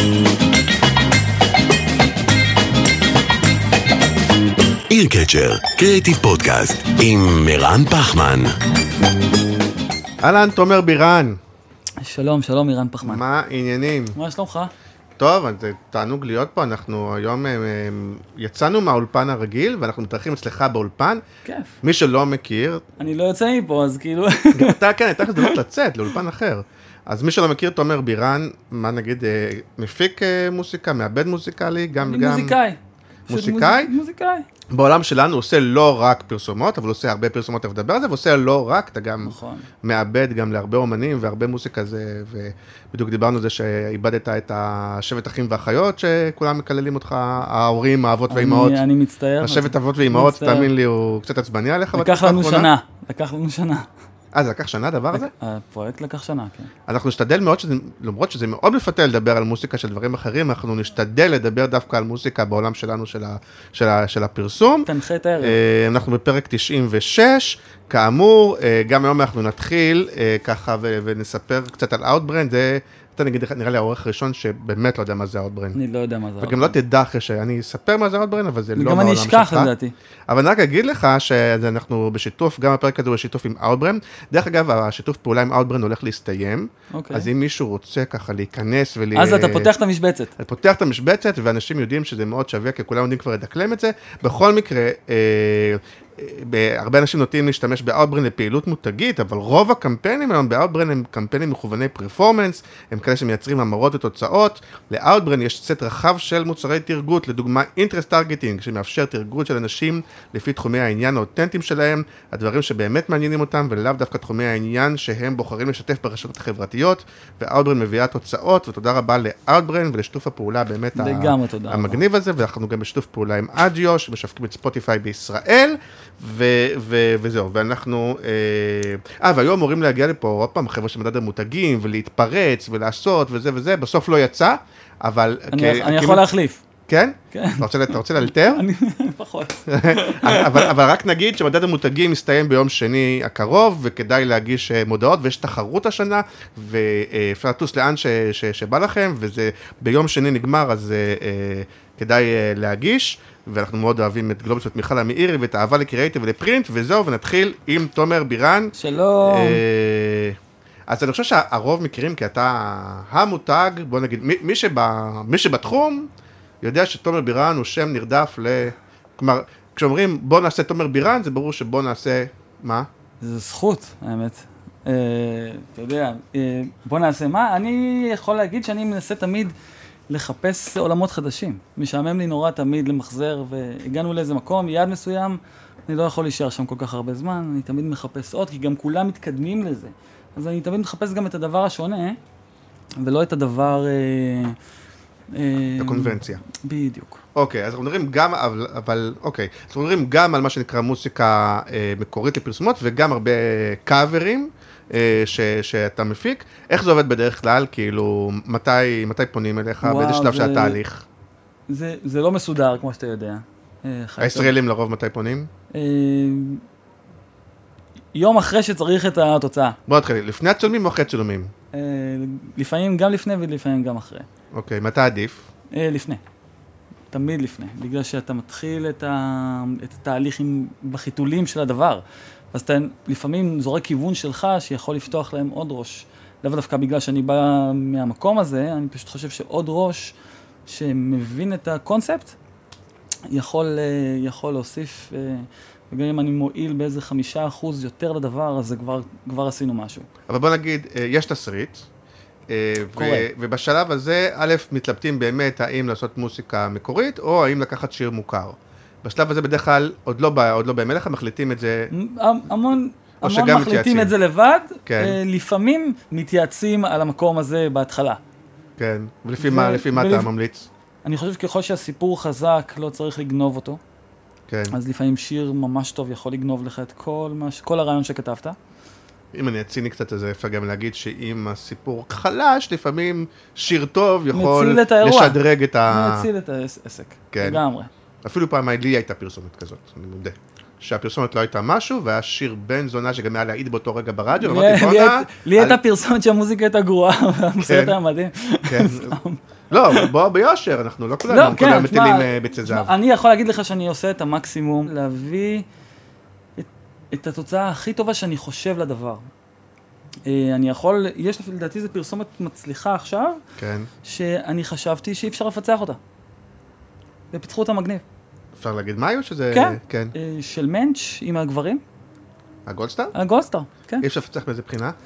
איר קצ'ר, קריאיטיב פודקאסט, עם מרן פחמן. אהלן, תומר בירן, שלום, שלום, אירן פחמן. מה העניינים? מה שלומך? טוב, אז זה תענוג להיות פה, אנחנו היום אה, אה, יצאנו מהאולפן הרגיל, ואנחנו מתארחים אצלך באולפן. כיף. מי שלא מכיר, אני לא יוצא מפה, אז כאילו... גם אתה כן, הייתה לך הזדמנות לצאת לאולפן אחר. אז מי שלא מכיר, תומר בירן, מה נגיד, אה, מפיק אה, מוסיקה, מעבד מוזיקלי, גם... אני גם... מוזיקאי. פשוט מוזיקאי? מוזיק- מוזיקאי. בעולם שלנו עושה לא רק פרסומות, אבל עושה הרבה פרסומות, אתה מדבר על זה, ועושה לא רק, אתה גם נכון. מעבד גם להרבה אומנים והרבה מוסיקה זה, ובדיוק דיברנו על זה שאיבדת את השבט אחים ואחיות, שכולם מקללים אותך, ההורים, האבות והאימהות. אני- אני מצטער. השבט אבות ואימהות, מצטער. תאמין לי, הוא קצת עצבני עליך לקח לנו שנה. לקח לנו שנה. אה, זה לקח שנה הדבר הזה? הפרויקט לקח שנה, כן. אנחנו נשתדל מאוד, שזה, למרות שזה מאוד מפתה לדבר על מוסיקה של דברים אחרים, אנחנו נשתדל לדבר דווקא על מוסיקה בעולם שלנו, של, ה, של, ה, של הפרסום. תנחה את הערב. אה, אנחנו בפרק 96, כאמור, אה, גם היום אנחנו נתחיל אה, ככה ו- ונספר קצת על Outbrain, זה, אתה נגיד, נראה לי העורך הראשון שבאמת לא יודע מה זה Outbrain. אני לא יודע מה זה. וגם לא תדע אחרי שאני אספר מה זה Outbrain, אבל זה לא גם בעולם אני שלך. אשכח לדעתי. אבל אני רק אגיד לך שאנחנו בשיתוף, גם הפרק הזה הוא בשיתוף עם Outbrain. דרך אגב, השיתוף פעולה עם Outbrain הולך להסתיים, אוקיי. אז אה, אם מישהו רוצה ככה להיכנס ול... אז אתה פותח את המשבצת. אני פותח את המשבצת, ואנשים יודעים שזה מאוד שווה, כי כולם יודעים כבר לדקלם את זה. בכל מקרה, אה, אה, ב- הרבה אנשים נוטים להשתמש באוטברן לפעילות מותגית, אבל רוב הקמפיינים היום באוטברן הם קמפיינים מכווני פרפורמנס, הם כאלה שמייצרים המרות ותוצאות. לאוטברן יש סט רחב של מוצרי תרגות, לדוגמה אינטרסט טרגטינג, שמאפשר תרגות של אנשים לפי תחומי העניין האותנטיים שלהם, הדברים שבאמת מעניינים אותם, ולאו דווקא תחומי העניין שהם בוחרים לשתף ברשתות החברתיות, ואוטברן מביאה תוצאות, ותודה רבה לאוטברן ולשיתוף הפעולה באמת ה- לגמרי תודה רבה. נכון. המגניב הזה, ואנחנו גם בשיתוף פעולה עם אדיו, שמשווקים את ספוטיפיי בישראל, ו- ו- וזהו, ואנחנו, אה, אה, והיו אמורים להגיע לפה עוד פעם חבר'ה של מדד המותגים, ולהתפרץ, ולעשות, וזה וזה, בסוף לא יצא, אבל... אני כ- אני כמעט- יכול להחליף. כן? כן. אתה רוצה- אתה רוצה לאלתר? אני פחות. אה, אבל, אבל רק נגיד שמדד המותגים מסתיים ביום שני הקרוב, וכדאי להגיש אה, מודעות, ויש תחרות השנה, ואפשר לטוס לאן ש, ש, שבא לכם, וזה ביום שני נגמר, אז אה, אה, כדאי אה, להגיש, ואנחנו מאוד אוהבים את גלובוס ואת מיכל המאירי, ואת האהבה לקריאייטיב ולפרינט, וזהו, ונתחיל עם תומר בירן. שלום. אה, אז אני חושב שהרוב מכירים, כי אתה המותג, בוא נגיד, מי, מי, שבא, מי שבתחום, יודע שתומר בירן הוא שם נרדף ל... כלומר, כשאומרים בוא נעשה תומר בירן, זה ברור שבוא נעשה... מה? זו זכות, האמת. אה, אתה יודע, אה, בוא נעשה מה? אני יכול להגיד שאני מנסה תמיד לחפש עולמות חדשים. משעמם לי נורא תמיד למחזר, והגענו לאיזה מקום, יעד מסוים, אני לא יכול להישאר שם כל כך הרבה זמן, אני תמיד מחפש עוד, כי גם כולם מתקדמים לזה. אז אני תמיד מחפש גם את הדבר השונה, ולא את הדבר... אה, אה, הקונבנציה. בדיוק. אוקיי, אז אנחנו מדברים גם, אבל, אבל אוקיי, אז אנחנו מדברים גם על מה שנקרא מוסיקה אה, מקורית לפרסומות, וגם הרבה קאברים אה, ש, שאתה מפיק. איך זה עובד בדרך כלל? כאילו, מתי, מתי פונים אליך? וואו, באיזה שלב של זה- התהליך? זה, זה לא מסודר, כמו שאתה יודע. אה, חייב- הישראלים לרוב מתי פונים? אה, יום אחרי שצריך את התוצאה. בוא נתחיל, לפני הצילומים או אחרי הצילומים? אה, לפעמים גם לפני ולפעמים גם אחרי. אוקיי, מתי עדיף? אה, לפני. תמיד לפני. בגלל שאתה מתחיל את, ה... את התהליך עם... בחיתולים של הדבר. אז אתה לפעמים זורק כיוון שלך שיכול לפתוח להם עוד ראש. לאו דווקא בגלל שאני בא מהמקום הזה, אני פשוט חושב שעוד ראש שמבין את הקונספט, יכול, אה, יכול להוסיף, אה, וגם אם אני מועיל באיזה חמישה אחוז יותר לדבר, אז זה כבר, כבר עשינו משהו. אבל בוא נגיד, אה, יש תסריט, אה, ו- קורה. ובשלב הזה, א', מתלבטים באמת האם לעשות מוסיקה מקורית, או האם לקחת שיר מוכר. בשלב הזה בדרך כלל עוד לא, בא- עוד לא באים אליך, מחליטים את זה, המון, המון או שגם מחליטים מתייעצים. את זה לבד, כן. אה, לפעמים מתייעצים על המקום הזה בהתחלה. כן, ולפי ו- מה, לפי מה אתה ולפ- ממליץ? אני חושב שככל שהסיפור חזק, לא צריך לגנוב אותו. כן, אז לפעמים שיר ממש טוב יכול לגנוב לך את כל, מה, ש- כל הרעיון שכתבת. אה. אם אני אציני קצת, אז אפשר גם להגיד שאם הסיפור חלש, לפעמים שיר טוב יכול מציל את האירוע. לשדרג את ה... מציל את העסק. כן. לגמרי. אפילו פעם לי הייתה פרסומת כזאת, אני מודה. שהפרסומת לא הייתה משהו, והיה שיר בן זונה שגם היה להעיד באותו רגע ברדיו, לי- ואמרתי, לי- בואנה... לי הייתה על- פרסומת שהמוזיקה הייתה גרועה, והמוסרת היה מדהים. כן. לא, אבל בוא ביושר, אנחנו לא לא, כולנו, כן, כולם תשמע, מטילים אה, ביצי תשמע, זהב. אני יכול להגיד לך שאני עושה את המקסימום להביא את, את התוצאה הכי טובה שאני חושב לדבר. אה, אני יכול, יש לדעתי זו פרסומת מצליחה עכשיו, כן, שאני חשבתי שאי אפשר לפצח אותה. ופיצחו אותה מגניב. אפשר להגיד מה היו שזה... כן. כן. אה, של מענץ' עם הגברים, הגולדסטאר? הגולדסטאר, כן. אי אפשר לפצח מאיזה בחינה?